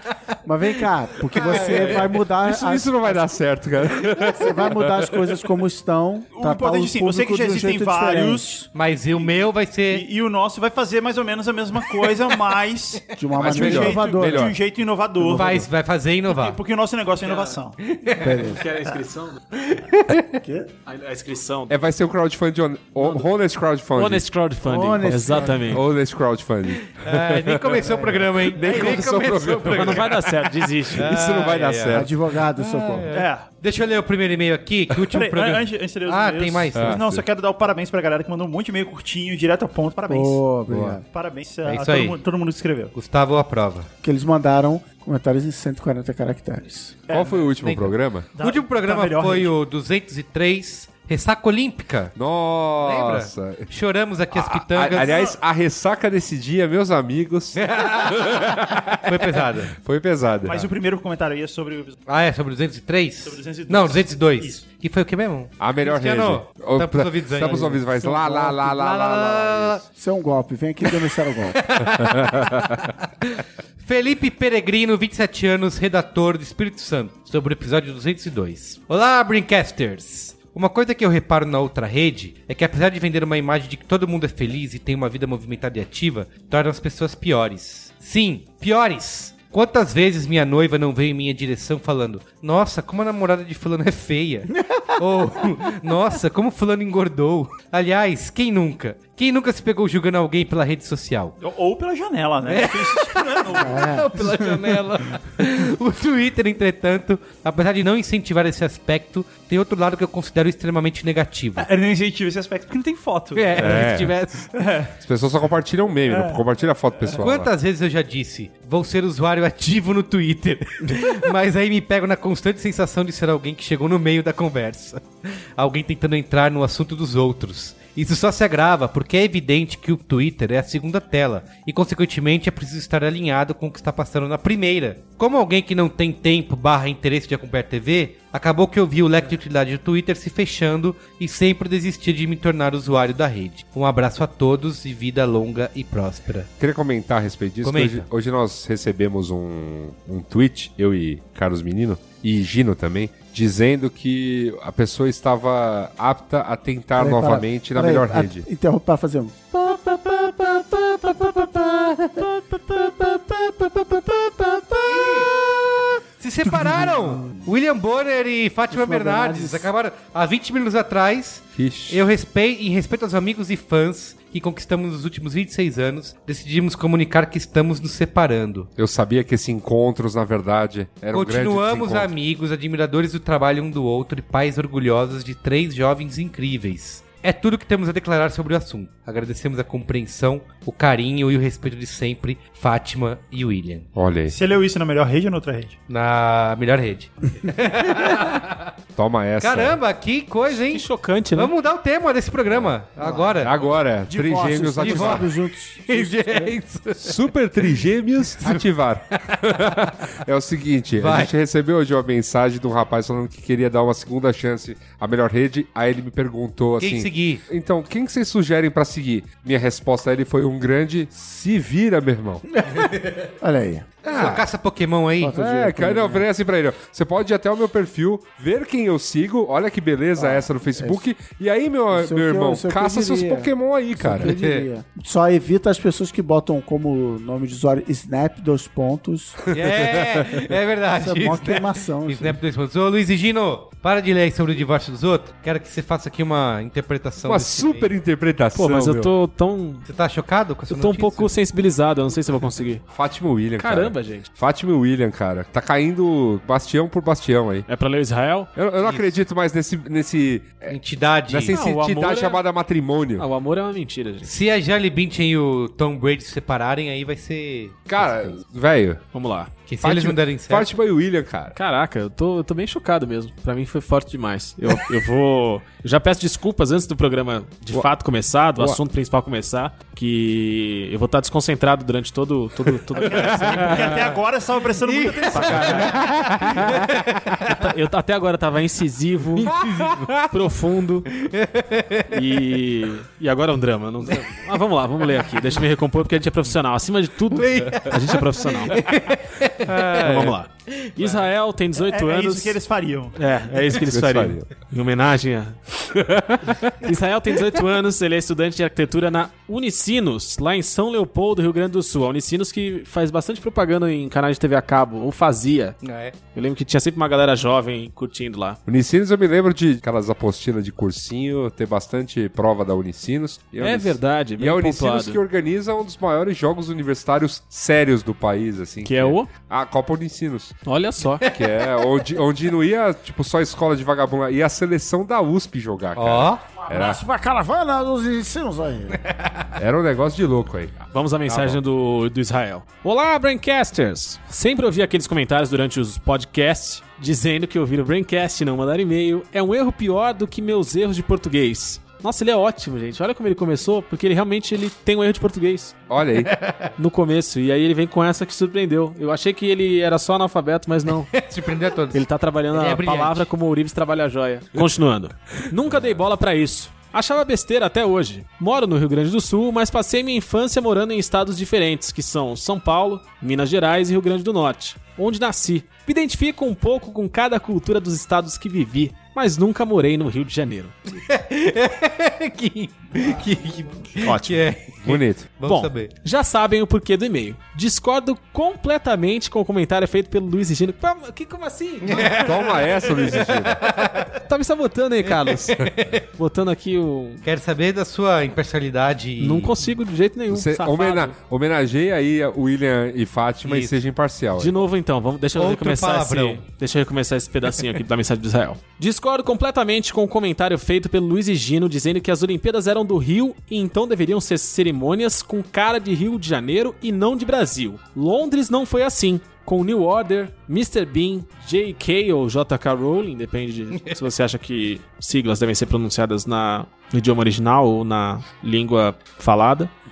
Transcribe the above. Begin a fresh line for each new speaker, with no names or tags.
Mas vem cá, porque você vai mudar
É. isso,
as,
isso não vai dar certo, cara.
você vai mudar as coisas como estão.
o
tratar
importante
tá, o
é assim, eu sei que
público
já
de um
existem
jeito diferente,
vários.
Mas e o meu vai ser.
E, e o nosso vai fazer mais ou menos a mesma coisa, mas
de uma
Mas
maneira
melhor,
inovadora.
melhor.
de um jeito inovador.
Vai, vai fazer
Porque-
inovar.
Porque o nosso negócio é inovação.
Quer a inscrição? A, a inscrição.
É, vai ser o crowdfunding, on, o- honest crowdfunding.
Honest Crowdfunding.
Honest-
Exatamente.
Honest crowdfunding.
É, nem começou o programa, hein? Nem,
começou o
Mas não vai dar certo, desiste.
Isso não vai dar
é.
certo.
Advogado, socorro.
É.
Deixa eu ler o primeiro e-mail aqui, que o último
Peraí,
um programa.
antes- antes de ler os
ah,
e-mails,
tem mais.
Não, só quero dar o parabéns pra galera que mandou um monte de e-mail curtinho, direto ao ponto. Parabéns.
Boa, obrigado.
Parabéns a,
É isso
todo,
aí.
Mundo, todo mundo que escreveu.
Gustavo aprova.
Que eles mandaram comentários em 140 caracteres.
Qual foi o último
Nem-
programa?
Dá-
o último
dá
programa
melhor
foi
rede.
o 203, Ressaca Olímpica. Lembra?
Nossa.
Choramos aqui as
A-
pitangas. É.
aliás, a ressaca desse dia, meus amigos,
foi pesada.
foi pesada.
Mas o primeiro comentário aí é sobre o episódio.
Ah, é sobre o 203?
Sobre o 202.
Não, 202.
Isso.
Que foi o que mesmo?
A melhor rede.
Cristiano,
O-
tampa os ouvidos aí.
Tampa os ouvidos, vai. Lá, lá, lá, lá, lá, lá, lá.
Isso é um golpe, vem aqui denunciar o golpe.
Tá
Felipe Peregrino, 27 anos, redator do Espírito Santo, sobre o episódio 202. Olá, Brincasters! Uma coisa que eu reparo na outra rede é que apesar de vender uma imagem de que todo mundo é feliz e tem uma vida movimentada e ativa, torna as pessoas piores. Sim, piores! Quantas vezes minha noiva não veio em minha direção falando: Nossa, como a namorada de fulano é feia? Ou Nossa, como fulano engordou? Aliás, quem nunca? Quem nunca se pegou julgando alguém pela rede social?
Ou- Ou pela janela, né? Porque Isso não é novo.
Não, pela janela. o Twitter, entretanto, apesar de não incentivar esse aspecto, tem outro lado que eu considero extremamente negativo.
Ele não incentiva esse aspecto porque não tem foto.
É,
É.
se tivesse.
As pessoas só compartilham meme,
É.
não compartilha foto pessoal. lá.
Quantas vezes eu já disse, vou ser usuário ativo no Twitter, mas aí me pego na constante sensação de ser alguém que chegou no meio da conversa. Alguém tentando entrar no assunto dos outros. Isso só se agrava porque é evidente que o Twitter é a segunda tela e, consequentemente, é preciso estar alinhado com o que está passando na primeira. Como alguém que não tem tempo barra interesse de acompanhar TV, acabou que eu vi o leque de utilidade do Twitter se fechando e sempre desisti de me tornar usuário da rede. Um abraço a todos e vida longa e próspera.
Queria comentar a respeito disso. que
Comenta.
Hoje, hoje nós recebemos um, um tweet, eu e Carlos Menino, e Gino também, dizendo que a pessoa estava apta a tentar
Peraí,
novamente
para-
na
peraí,
melhor
a-
rede.
Interromper para fazer um.
Se separaram! William Bonner e Fátima Bernardes acabaram há 20 minutos atrás.
Ixi.
Eu respeito, em respeito aos amigos e fãs que conquistamos nos últimos 26 anos, decidimos comunicar que estamos nos separando.
Eu sabia que esses encontros, na verdade, eram
Continuamos
grandes desencontros.
amigos, admiradores do trabalho um do outro e pais orgulhosos de três jovens incríveis. É tudo que temos a declarar sobre o assunto. Agradecemos a compreensão, o carinho e o respeito de sempre, Fátima e William.
Olha aí,
Você leu isso na melhor rede ou na outra rede?
Na melhor rede.
toma essa.
Caramba, que coisa, hein?
Que chocante, né?
Vamos mudar o tema desse programa agora.
Agora, trigêmeos ativar.
Divórcios juntos.
É isso.
Super trigêmeos ativar. é o seguinte, a
Vai.
gente recebeu hoje uma mensagem de um rapaz falando que queria dar uma segunda chance à melhor rede. Aí ele me perguntou
Quem
assim:
seguir?
Então, quem que vocês sugerem pra seguir? Minha resposta a ele foi um grande se vira, meu irmão.
Olha aí.
Só caça Pokémon aí.
É, cara,
né?
não, falei assim pra ele, ó, Você pode ir até o meu perfil, ver quem eu sigo, olha que beleza essa no Facebook. E aí, meu,
Ah, é Isso é o
meu
que eu-
irmão,
isso é o que eu
caça seus
diria.
Pokémon aí, cara.
Eu diria. É. Só evita as pessoas que botam como nome de usuário Snap dois pontos.
É, é verdade.
Isso é mó
Snap-
queimação, isso.
Snap 2.0. Ô, Luiz e Gino, para de ler aí sobre o divórcio dos outros. Quero que você faça aqui uma interpretação.
Uma
desse
super
meio.
interpretação.
Pô, mas eu
é meu.
tô tão.
Você tá chocado com essa
Eu tô um
notícia?
pouco sensibilizado, eu não sei se eu vou conseguir.
Fátima William, cara.
Caramba, gente.
Fátima William, cara. Tá caindo bastião por bastião aí.
É pra ler o Israel?
Eu, eu não acredito mais nesse, nesse,
Entidade.
nessa
Não, o amor é-
entidade chamada matrimônio.
Ah, o amor é uma mentira, gente.
Se a Jelly Bintin e o Tom Brady se separarem, aí vai ser...
Cara, velho.
Vamos lá.
Que se
Fátima-
um.
eles não derem certo...
Fátima e William, cara.
Caraca, eu tô, eu tô bem chocado mesmo. Pra mim foi forte demais. Eu, eu vou. eu já peço desculpas antes do programa de fato começar, do
Ué.
assunto principal começar, que eu vou estar desconcentrado durante todo. todo, todo...
Porque até agora estava prestando muita atenção. É,
tá, eu até agora tava incisivo, profundo. E. E agora é um drama. Não... Mas vamos lá, vamos ler aqui. Deixa eu me recompor, porque a gente é profissional. Acima de tudo, a gente é profissional. Então vamos lá. Israel tem 18
É, é
anos.
isso que eles fariam.
É, é isso que eles fariam. Em homenagem a. Israel tem 18 anos, ele é estudante de arquitetura na Unicinos, lá em São Leopoldo, Rio Grande do Sul. A Unicinos que faz bastante propaganda em canais de TV a cabo, ou fazia.
Ah, é.
Eu lembro que tinha sempre uma galera jovem curtindo lá.
Unicinos, eu me lembro de aquelas apostilas de cursinho, ter bastante prova da Unicinos. E a
É
Unic-
verdade, bem
E a Unicinos
pontuado.
que organiza um dos maiores jogos universitários sérios do país, assim.
Que é o?
A Copa Unicinos.
Olha só.
Que é onde, onde não ia, tipo, só escola de vagabundo, ia a seleção da USP jogar, cara.
Ó,
Próxima caravana dos ensinos aí.
Era um negócio de louco aí.
Vamos à mensagem do, do Israel. Olá, Braincasters! Sempre ouvi aqueles comentários durante os podcasts dizendo que ouvir o Braincast e não mandar e-mail é um erro pior do que meus erros de português. Nossa, ele é ótimo, gente. Olha como ele começou, porque ele realmente ele tem um erro de português
Olha aí.
no começo. E aí ele vem com essa que surpreendeu. Eu achei que ele era só analfabeto, mas não.
surpreendeu a todos.
Ele tá trabalhando
Ele é
a
brilhante.
palavra como o Urives trabalha a joia. Continuando. Nunca dei bola pra isso. Achava besteira até hoje. Moro no Rio Grande do Sul, mas passei minha infância morando em estados diferentes, que são São Paulo, Minas Gerais e Rio Grande do Norte, onde nasci. Me identifico um pouco com cada cultura dos estados que vivi. mas nunca morei no Rio de Janeiro.
que, que, que,
Ótimo.
que é.
Bonito.
Vamos
Bom,
saber.
já sabem o porquê do e-mail. Discordo completamente com o comentário feito pelo Luiz Regino. Pá, Que, como assim?
Toma essa, Luiz Egídio.
tá me sabotando aí, Carlos. Botando aqui um o...
Quero saber da sua imparcialidade.
Não consigo de jeito nenhum,
Você
Um safado.
homena- homenageia aí a William e Fátima e
Isso.
seja imparcial.
De novo, então, vamos, deixa eu
Outro
recomeçar esse,
palavrão.
deixa eu recomeçar esse pedacinho aqui da mensagem de Israel. Discordo completamente com o comentário feito pelo Luiz e Gino dizendo que as Olimpíadas eram do Rio e então deveriam ser cerimônias com cara de Rio de Janeiro e não de Brasil. Londres não foi assim. Com New Order, Mr. Bean, J.K. ou J.K. Rowling, depende de se você acha que siglas devem ser pronunciadas na, no idioma original ou na língua falada.